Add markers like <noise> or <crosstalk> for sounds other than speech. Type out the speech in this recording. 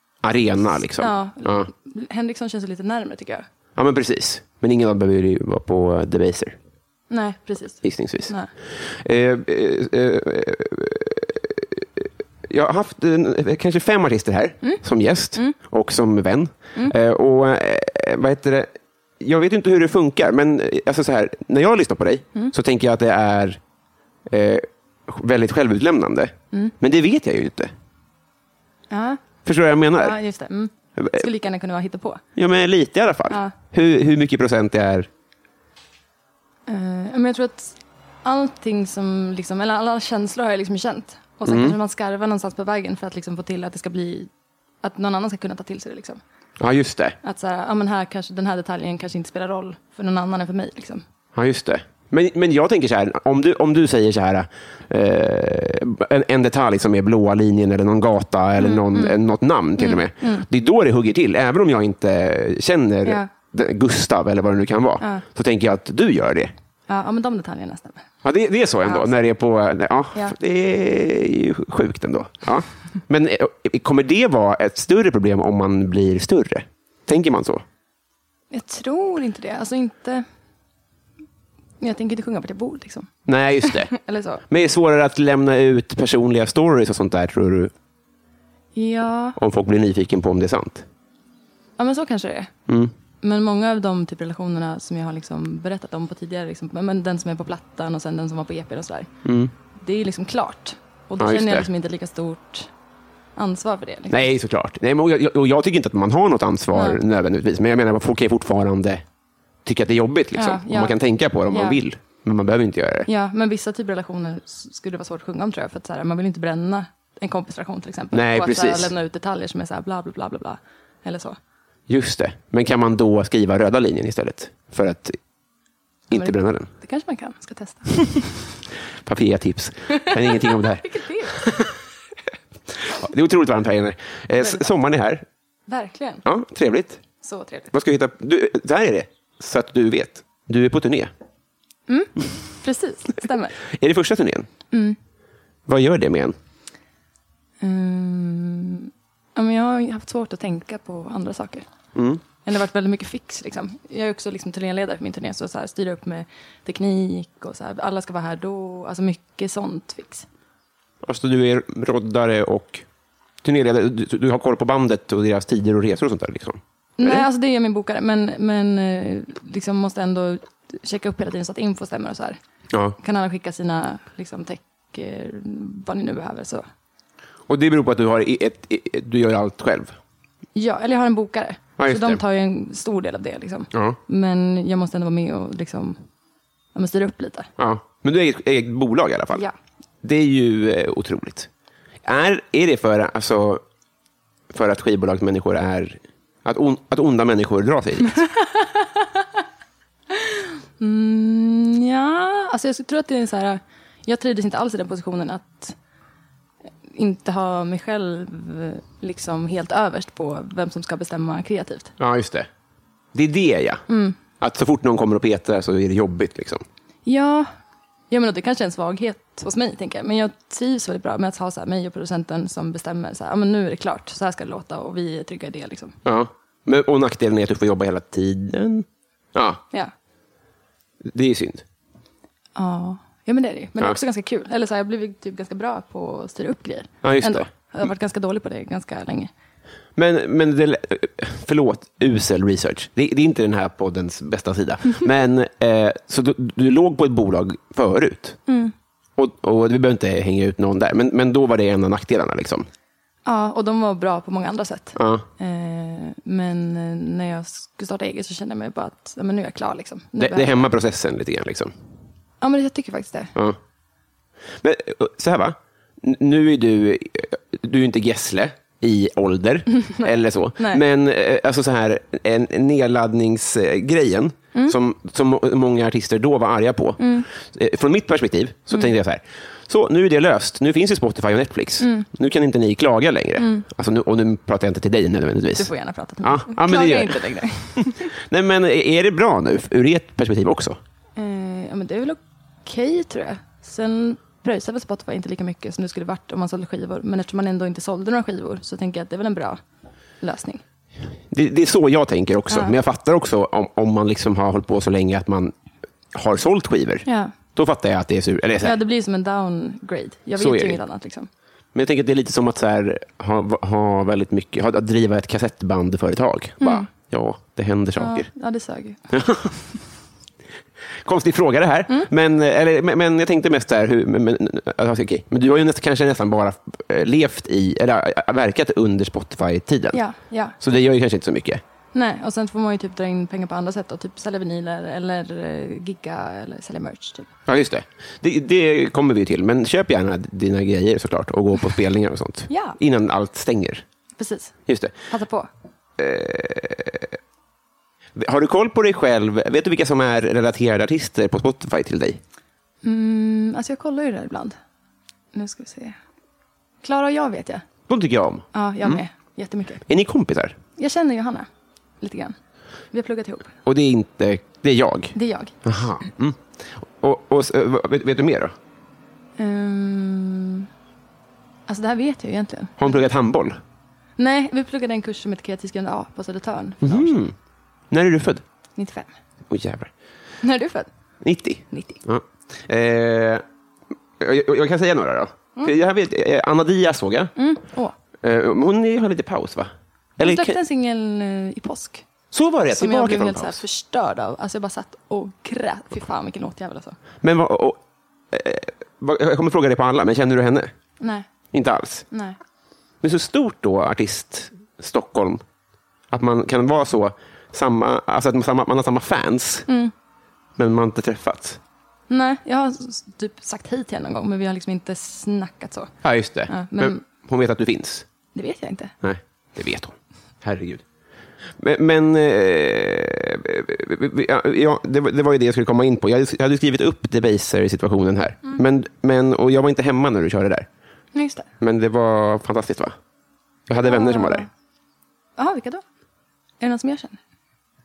Arena liksom. Ja. ja. Henriksson känns ju lite närmare, tycker jag. Ja, men precis. Men ingen av dem behöver ju vara på eh, Debaser, Nej, precis. gissningsvis. Nej. Eh, eh, eh, eh, jag har haft eh, kanske fem artister här Mm. som gäst och som vän. Eh, och eh, vad heter det? Jag vet inte hur det funkar, men eh, alltså så här, när jag lyssnar på dig Mm. så tänker jag att det är eh, väldigt självutlämnande. Men det vet jag ju inte. Mm. Ja, Förstår du vad jag ja, menar? just det. Mm. Eh, Skulle lika gärna kunna vara på. Ja, men lite i alla fall. Ja. Hur, hur mycket procent det är... Eh, men jag tror att allting som, liksom, eller alla känslor har jag liksom känt. Och sen kanske man skarvar någonstans på vägen för att liksom få till att det ska bli, att någon annan ska kunna ta till sig det. Liksom. Ja, just det. Att så här, ja, men här kanske, den här detaljen kanske inte spelar roll för någon annan än för mig. Liksom. Ja, just det. Men, men jag tänker så här, om du, om du säger så här, eh, en, en detalj som är blåa linjen eller någon gata Mm, eller någon, eh, något namn till och med. Det är då det hugger till, även om jag inte känner Ja. den- Gustav eller vad det nu kan vara. Ja. Så tänker jag att du gör det. Ja, ja, men de detaljerna stämmer. Ja, det, det är så ändå, Ja. när det är på... Ja, Ja. Det är ju sjukt ändå. Ja. Men eh, kommer det vara ett större problem om man blir större? Tänker man så? Jag tror inte det. Alltså inte... Jag tänker inte sjunga vart jag bor liksom. Nej, just <laughs> det. Eller så. Men det är svårare att lämna ut personliga stories och sånt där, tror du? Ja, Om folk blir nyfiken på om det är sant. ja men så kanske det är. Mm. Men många av de typ relationerna som jag har liksom berättat om på tidigare, liksom, men den som är på Plattan och sen den som var på EP och sådär. Det är liksom klart. Och då Mm. Ja, just känner det. jag liksom inte lika stort ansvar för det. Liksom. Nej, såklart. Nej, men jag, och jag tycker inte att man har något ansvar Nej. nödvändigtvis. Men jag menar, folk kan ju fortfarande tycka att det är jobbigt. Liksom. Ja, Och ja. Man kan tänka på det om Ja. man vill. Men man behöver inte göra det. Ja, men vissa typer av relationer s- skulle det vara svårt att sjunga om tror jag. För att så här, man vill inte bränna en kompisrelation till exempel. Nej, och att så här, precis. lämna ut detaljer som är så här bla bla bla bla bla. Eller så. Just det. Men kan man då skriva röda linjen istället? För att inte men- bränna den. Det kanske man kan, ska testa. Papiga tips. Jag kan ingenting om det här. <laughs> Vilket tips! Det är otroligt varmt här inne. Eh, s- sommaren är här. Verkligen. Ja, trevligt. Så trevligt. Vad ska vi hitta? Du, där är det. Så att du vet. Du är på turné. Precis, stämmer. Är det första turnén? Vad gör det med en? Mm, ja, men jag har haft svårt att tänka på andra saker. Mm. Eller det har varit väldigt mycket fix. Liksom. Jag är också liksom turnéledare för min turné, så, så här, styra upp med teknik och så här, alla ska vara här då. Alltså mycket sånt fix. Alltså du är roddare och turnéledare. Du, du har koll på bandet och deras tider och resor och sånt där. Liksom. Nej, alltså det är min bokare, men, men eh, liksom måste ändå checka upp hela tiden så att info stämmer och så här. Ja. kan alla skicka sina liksom, tech, eh, vad ni nu behöver. Så. Och det beror på att du, har i- ett, i- du gör allt själv? Ja, eller jag har en bokare. Ja, just så de det. tar ju en stor del av det. Liksom. Ja. Men jag måste ändå vara med och liksom, ja, men styra upp lite. ja. Men du är eget, eget bolag i alla fall? Ja. Det är ju eh, otroligt. Är, är det för, alltså, för att skivbolagsmänniskor är... Att, on, att onda människor drar sig dit? Mm, ja, alltså jag tror att det är så här... Jag trivdes inte alls i den positionen att inte ha mig själv eh, liksom helt överst på vem som ska bestämma kreativt. <laughs> ja, just det. Det är det, ja. Att så fort någon kommer och petar så är det jobbigt. Liksom. Ja, ja men det kanske är en svaghet hos mig, tänker jag. Men jag trivs väldigt bra med att ha så här, mig och producenten som bestämmer. Så här, ja, men nu är det klart, så här ska det låta och vi är trygga i det. Liksom. Ja. Men, och nackdelen är att du får jobba hela tiden. Ja, Ja. det är synd. Ja. ja, men det är det ju. Men det Ja. är också ganska kul. Eller så här, jag har blivit typ ganska bra på att styra upp grejer. Ja, just Ändå. det. Jag har varit ganska dålig på det ganska länge. Men, men det, förlåt, usel research. Det, det är inte den här poddens bästa <laughs> sida. Men, eh, så du, du låg på ett bolag förut. Och, och vi behöver inte hänga ut någon där. Men, men då var det en av nackdelarna. Liksom. Ja, och de var bra på många andra sätt. Ja. Eh, men eh, när jag skulle starta eget så kände jag mig bara att ja, men nu är jag klar. Liksom. Nu Det, det behöver- hämmar processen lite grann. Liksom. Ja, men jag tycker faktiskt det. Ja. Men, eh, så här va, N- nu är du, eh, du är inte Gessle i ålder eller så. <laughs> Nej. Men eh, alltså så här, en en nedladdningsgrejen Mm. som, som må- många artister då var arga på. Eh, Från mitt perspektiv så Mm. tänkte jag så här, så nu är det löst, nu finns ju Spotify och Netflix. Mm. Nu kan inte ni klaga längre. Alltså nu, och nu pratar jag inte till dig nödvändigtvis. Du Mm. får gärna prata till mig. Ja, ja, men det Klaga gör jag. inte längre. Nej, men eh, är det bra nu ur ert perspektiv också? Eh, ja, men det är väl okej, tror jag. Sen pröjsade väl Spotify inte lika mycket som det skulle varit om man sålde skivor. Men eftersom man ändå inte sålde några skivor så tänker jag att det är väl en bra lösning. Det, det är så jag tänker också. Ja. Men jag fattar också om, om man liksom har hållit på så länge att man har sålt skivor. Ja. Då fattar jag att det är sur. Eller så här. Ja, det blir ju som en downgrade. Jag Så är vet det. ju inget annat. Liksom. Men jag tänker att det är lite som att så här, ha, ha väldigt mycket, ha, att driva ett kassettbandföretag. Bara, ja, det händer Mm. Ja, saker. ja, det sög ju. Konstig fråga det här. Mm. Men, eller, men, men jag tänkte mest så här, hur, men, men, alltså, okej. men du har ju nästan, kanske nästan bara eh, levt i, eller äh, verkat under Spotify-tiden. Ja, ja. Så det gör ju kanske inte så mycket. Nej, och sen får man ju typ dra in pengar på andra sätt. Då, typ sälja vinyler eller eh, gigga eller sälja merch. Typ. Ja, just det. det. Det kommer vi till. Men köp gärna dina grejer såklart och gå på spelningar och sånt. Ja. Innan allt stänger. Precis, Just det. passa på. Har du koll på dig själv? Vet du vilka som är relaterade artister på Spotify till dig? Mm, alltså jag kollar ju det där ibland. Nu ska vi se. Klara och jag vet jag. De tycker jag om. Ja, jag med. Jättemycket. Är ni kompisar? Jag känner Johanna lite grann. Vi har pluggat ihop. Och det är inte... Det är jag. Det är jag. Aha. Mm. Och, och, s- eh, vet, vet du mer då? Ehm, alltså det här vet jag ju egentligen. Har hon pluggat handboll? Nej, vi pluggade en kurs som heter kreativt grund A på Södertörn för några år sedan. Mm. När är du född? 95. Åh jävlar. När är du född? 90? 90. Ja. Eh, jag, jag kan säga några då. Mm. För jag vet, eh, Anna Diaz såg jag. Åh. Eh, hon är- har lite paus va? Jag kan- släppte en singel eh, i påsk. Så var det, Som jag tillbaka blev från helt så här paus. förstörd av. Alltså jag bara satt och grät. Fy fan vilken låtjävel alltså. Men vad, och, eh, vad, jag kommer fråga dig på alla, men känner du henne? Nej, Inte alls. nej. Men så stort då, artist Stockholm, att man kan vara så, samma, alltså att man, samma, man har samma fans, Mm. men man har inte träffats. Nej, jag har s- typ sagt hej till henne någon gång men vi har liksom inte snackat så. Ja, just det. Ja, men... men- hon vet att du finns? Det vet jag inte. Nej, det vet hon. Herregud. Men, men eh, ja, ja, det, var- det var ju det jag skulle komma in på. Jag hade- jag hade skrivit upp Debaser-situationen här. Mm. Men, men, och jag var inte hemma när du körde där. Nej, just det. Men det var fantastiskt va? Jag hade vänner som var där. Jaha, vilka då? Är det någon som jag känner?